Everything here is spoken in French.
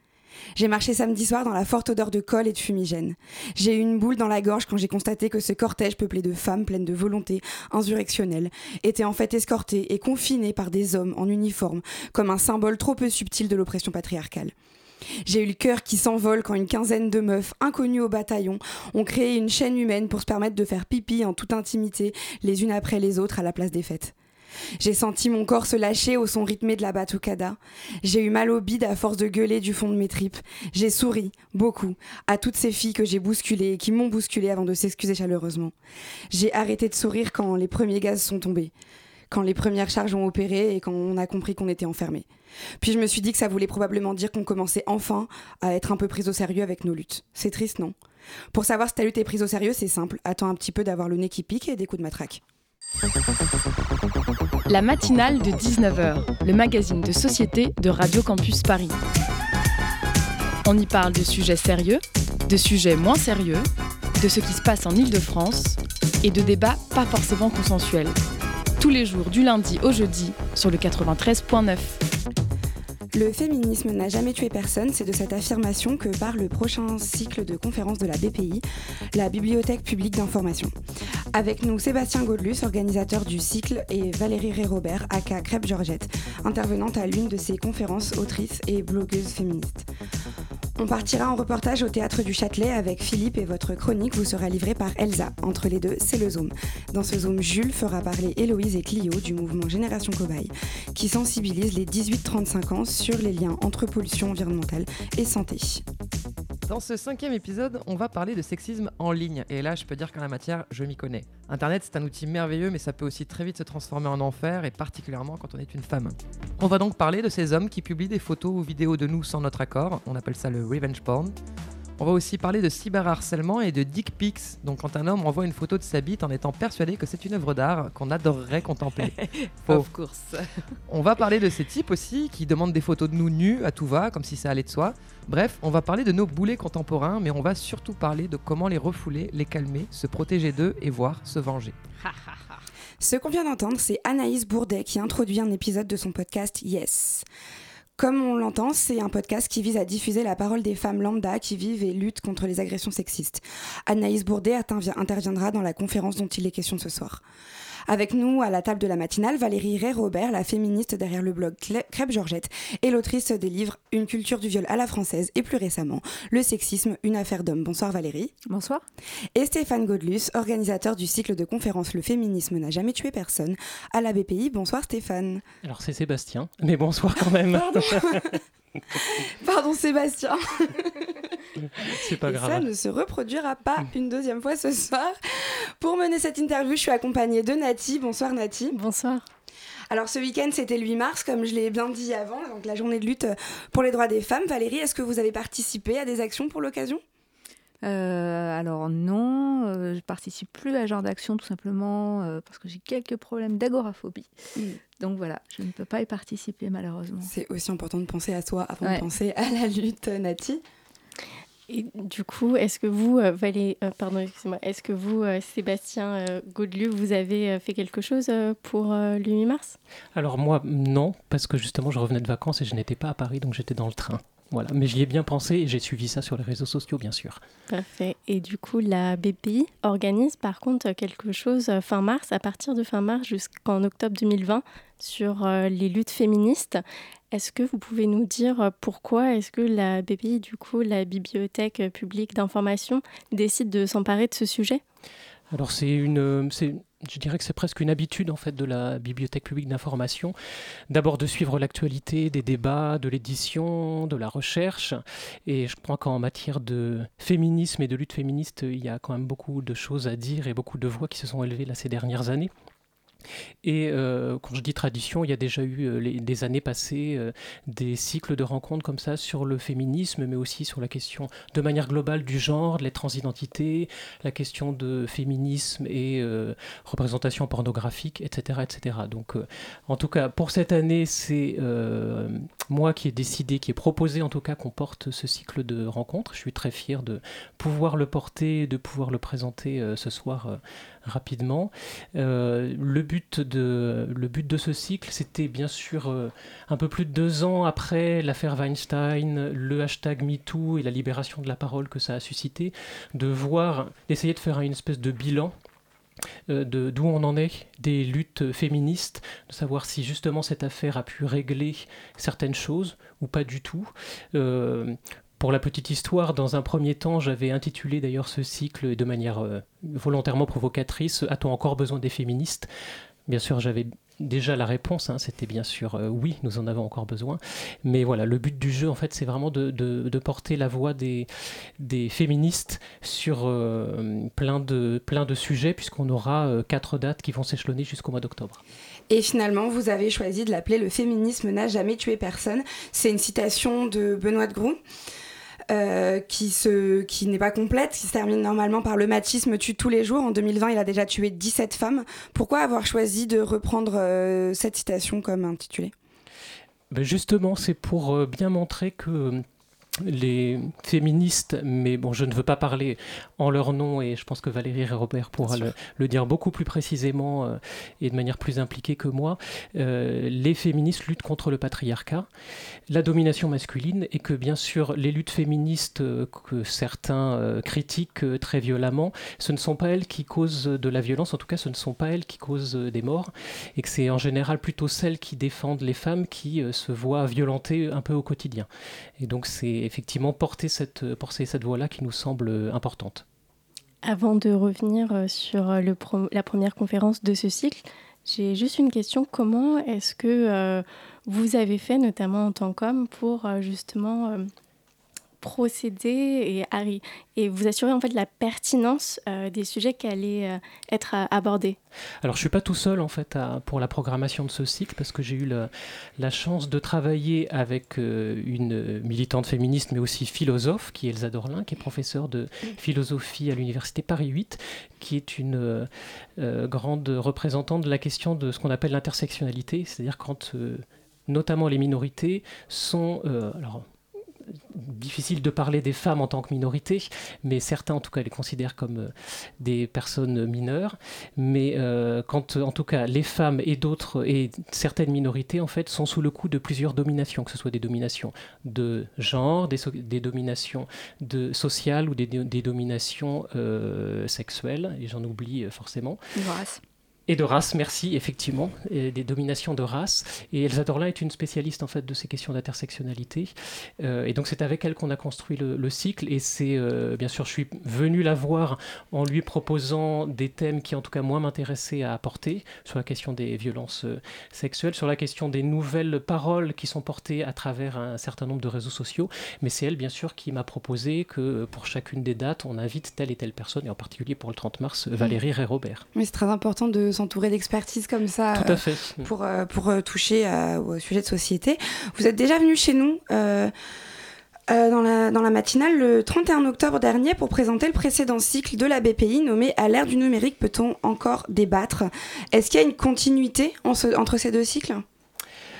J'ai marché samedi soir dans la forte odeur de colle et de fumigène. J'ai eu une boule dans la gorge quand j'ai constaté que ce cortège peuplé de femmes pleines de volonté insurrectionnelle était en fait escorté et confiné par des hommes en uniforme, comme un symbole trop peu subtil de l'oppression patriarcale. J'ai eu le cœur qui s'envole quand une quinzaine de meufs inconnues au bataillon ont créé une chaîne humaine pour se permettre de faire pipi en toute intimité les unes après les autres à la place des fêtes. J'ai senti mon corps se lâcher au son rythmé de la batucada. J'ai eu mal au bide à force de gueuler du fond de mes tripes. J'ai souri, beaucoup, à toutes ces filles que j'ai bousculées et qui m'ont bousculée avant de s'excuser chaleureusement. J'ai arrêté de sourire quand les premiers gaz sont tombés, quand les premières charges ont opéré et quand on a compris qu'on était enfermé. Puis je me suis dit que ça voulait probablement dire qu'on commençait enfin à être un peu pris au sérieux avec nos luttes. C'est triste, non? Pour savoir si ta lutte est prise au sérieux, c'est simple. Attends un petit peu d'avoir le nez qui pique et des coups de matraque. La matinale de 19h, le magazine de société de Radio Campus Paris. On y parle de sujets sérieux, de sujets moins sérieux, de ce qui se passe en Ile-de-France et de débats pas forcément consensuels. Tous les jours du lundi au jeudi sur le 93.9. Le féminisme n'a jamais tué personne, c'est de cette affirmation que parle le prochain cycle de conférences de la BPI, la Bibliothèque publique d'information. Avec nous Sébastien Gaudelus, organisateur du cycle, et Valérie Ré-Robert, aka Crêpe Georgette, intervenante à l'une de ces conférences, autrice et blogueuse féministe. On partira en reportage au théâtre du Châtelet avec Philippe et votre chronique vous sera livrée par Elsa. Entre les deux, c'est le Zoom. Dans ce Zoom, Jules fera parler Héloïse et Clio du mouvement Génération Cobaye qui sensibilise les 18-35 ans sur les liens entre pollution environnementale et santé. Dans ce cinquième épisode, on va parler de sexisme en ligne. Et là, je peux dire qu'en la matière, je m'y connais. Internet, c'est un outil merveilleux, mais ça peut aussi très vite se transformer en enfer, et particulièrement quand on est une femme. On va donc parler de ces hommes qui publient des photos ou vidéos de nous sans notre accord. On appelle ça le revenge porn. On va aussi parler de cyberharcèlement et de dick pics, donc quand un homme envoie une photo de sa bite en étant persuadé que c'est une œuvre d'art qu'on adorerait contempler. of course. On va parler de ces types aussi qui demandent des photos de nous nus à tout va, comme si ça allait de soi. Bref, on va parler de nos boulets contemporains, mais on va surtout parler de comment les refouler, les calmer, se protéger d'eux et voire se venger. Ce qu'on vient d'entendre, c'est Anaïs Bourdet qui introduit un épisode de son podcast Yes. Comme on l'entend, c'est un podcast qui vise à diffuser la parole des femmes lambda qui vivent et luttent contre les agressions sexistes. Anaïs Bourdet interviendra dans la conférence dont il est question ce soir. Avec nous à la table de la matinale, Valérie Ray-Robert, la féministe derrière le blog Crêpe Georgette et l'autrice des livres Une culture du viol à la française et plus récemment Le sexisme, une affaire d'homme. Bonsoir Valérie. Bonsoir. Et Stéphane Godlus, organisateur du cycle de conférences Le féminisme n'a jamais tué personne à la BPI. Bonsoir Stéphane. Alors c'est Sébastien, mais bonsoir quand même. Pardon Sébastien. C'est pas grave. Ça ne se reproduira pas une deuxième fois ce soir. Pour mener cette interview, je suis accompagnée de Nati. Bonsoir Nati. Bonsoir. Alors ce week-end, c'était le 8 mars, comme je l'ai bien dit avant, donc la journée de lutte pour les droits des femmes. Valérie, est-ce que vous avez participé à des actions pour l'occasion? Euh, alors non, euh, je participe plus à ce genre d'action tout simplement euh, parce que j'ai quelques problèmes d'agoraphobie. Mm. Donc voilà, je ne peux pas y participer malheureusement. C'est aussi important de penser à soi avant de penser à la lutte, Nati. Et du coup, est-ce que vous, Valé, pardon, excusez-moi, est-ce que vous, Sébastien Gaudelieu, vous avez fait quelque chose pour le 8 mars? Alors moi, non, parce que justement, je revenais de vacances et je n'étais pas à Paris, donc j'étais dans le train. Voilà, mais j'y ai bien pensé et j'ai suivi ça sur les réseaux sociaux, bien sûr. Parfait. Et du coup, la BPI organise par contre quelque chose euh, fin mars, à partir de fin mars jusqu'en octobre 2020, sur euh, les luttes féministes. Est-ce que vous pouvez nous dire euh, pourquoi est-ce que la BPI, du coup, la Bibliothèque publique d'information, décide de s'emparer de ce sujet? Alors c'est une, je dirais que c'est presque une habitude en fait de la bibliothèque publique d'information, d'abord de suivre l'actualité, des débats, de l'édition, de la recherche. Et je crois qu'en matière de féminisme et de lutte féministe, il y a quand même beaucoup de choses à dire et beaucoup de voix qui se sont élevées là ces dernières années. Et euh, quand je dis tradition, il y a déjà eu euh, des années passées euh, des cycles de rencontres comme ça sur le féminisme, mais aussi sur la question de manière globale du genre, de la transidentité, la question de féminisme et représentation pornographique, etc. etc. Donc, en tout cas, pour cette année, c'est moi qui ai décidé, qui ai proposé en tout cas qu'on porte ce cycle de rencontres. Je suis très fier de pouvoir le porter, de pouvoir le présenter ce soir rapidement. Euh, le, but de, ce cycle, c'était bien sûr euh, un peu plus de deux ans après l'affaire Weinstein, le hashtag MeToo et la libération de la parole que ça a suscité, de voir, d'essayer de faire une espèce de bilan euh, de d'où on en est des luttes féministes, de savoir si justement cette affaire a pu régler certaines choses ou pas du tout. Pour la petite histoire, dans un premier temps, j'avais intitulé d'ailleurs ce cycle de manière euh, volontairement provocatrice A-t-on encore besoin des féministes? Bien sûr, j'avais déjà la réponse, hein, c'était bien sûr euh, oui, nous en avons encore besoin. Mais voilà, le but du jeu, en fait, c'est vraiment de, porter la voix des, féministes sur euh, plein, de, plein de sujets, puisqu'on aura quatre dates qui vont s'échelonner jusqu'au mois d'octobre. Et finalement, vous avez choisi de l'appeler Le féminisme n'a jamais tué personne. C'est une citation de Benoît de Groux. Euh, qui, se, qui n'est pas complète, qui se termine normalement par le machisme tue tous les jours. En 2020, il a déjà tué 17 femmes. Pourquoi avoir choisi de reprendre euh, cette citation comme intitulée? Ben Justement, c'est pour euh, bien montrer que les féministes, mais bon, je ne veux pas parler en leur nom et je pense que Valérie et Robert pourra le, dire beaucoup plus précisément euh, et de manière plus impliquée que moi. Euh, les féministes luttent contre le patriarcat, la domination masculine et que bien sûr les luttes féministes euh, que certains critiquent très violemment, ce ne sont pas elles qui causent de la violence, en tout cas ce ne sont pas elles qui causent des morts et que c'est en général plutôt celles qui défendent les femmes qui se voient violentées un peu au quotidien. Et donc c'est effectivement porter cette, porter cette voie-là qui nous semble importante. Avant de revenir euh, sur euh, la première conférence de ce cycle, j'ai juste une question. Comment est-ce que euh, vous avez fait, notamment en tant qu'homme, pour justement procéder et, et vous assurer en fait la pertinence euh, des sujets qui allaient euh, être euh, abordés. Alors je suis pas tout seul en fait pour la programmation de ce cycle parce que j'ai eu la, chance de travailler avec une militante féministe mais aussi philosophe qui est Elsa Dorlin qui est professeure de philosophie à l'université Paris 8 qui est une grande représentante de la question de ce qu'on appelle l'intersectionnalité c'est-à-dire quand notamment les minorités sont alors difficile de parler des femmes en tant que minorité, mais certains en tout cas les considèrent comme euh, des personnes mineures. Mais euh, quand en tout cas les femmes et d'autres et certaines minorités en fait sont sous le coup de plusieurs dominations, que ce soit des dominations de genre, des, dominations de sociales ou des, dominations euh, sexuelles, et j'en oublie forcément. Et de race, merci, effectivement, et des dominations de race. Et Elsa Dorlin est une spécialiste en fait de ces questions d'intersectionnalité. Euh, et donc c'est avec elle qu'on a construit le, cycle. Et c'est euh, bien sûr, je suis venu la voir en lui proposant des thèmes qui en tout cas moi m'intéressaient à apporter sur la question des violences euh, sexuelles, sur la question des nouvelles paroles qui sont portées à travers un certain nombre de réseaux sociaux. Mais c'est elle bien sûr qui m'a proposé que pour chacune des dates, on invite telle et telle personne, et en particulier pour le 30 mars, Valérie et Robert. Mais c'est très important de s'entourer d'expertise comme ça Tout à fait. Euh, pour, euh, pour euh, toucher au sujet de société. Vous êtes déjà venu chez nous dans, la, dans la matinale le 31 octobre dernier pour présenter le précédent cycle de la BPI nommé À l'ère du numérique, peut-on encore débattre Est-ce qu'il y a une continuité entre ces deux cycles?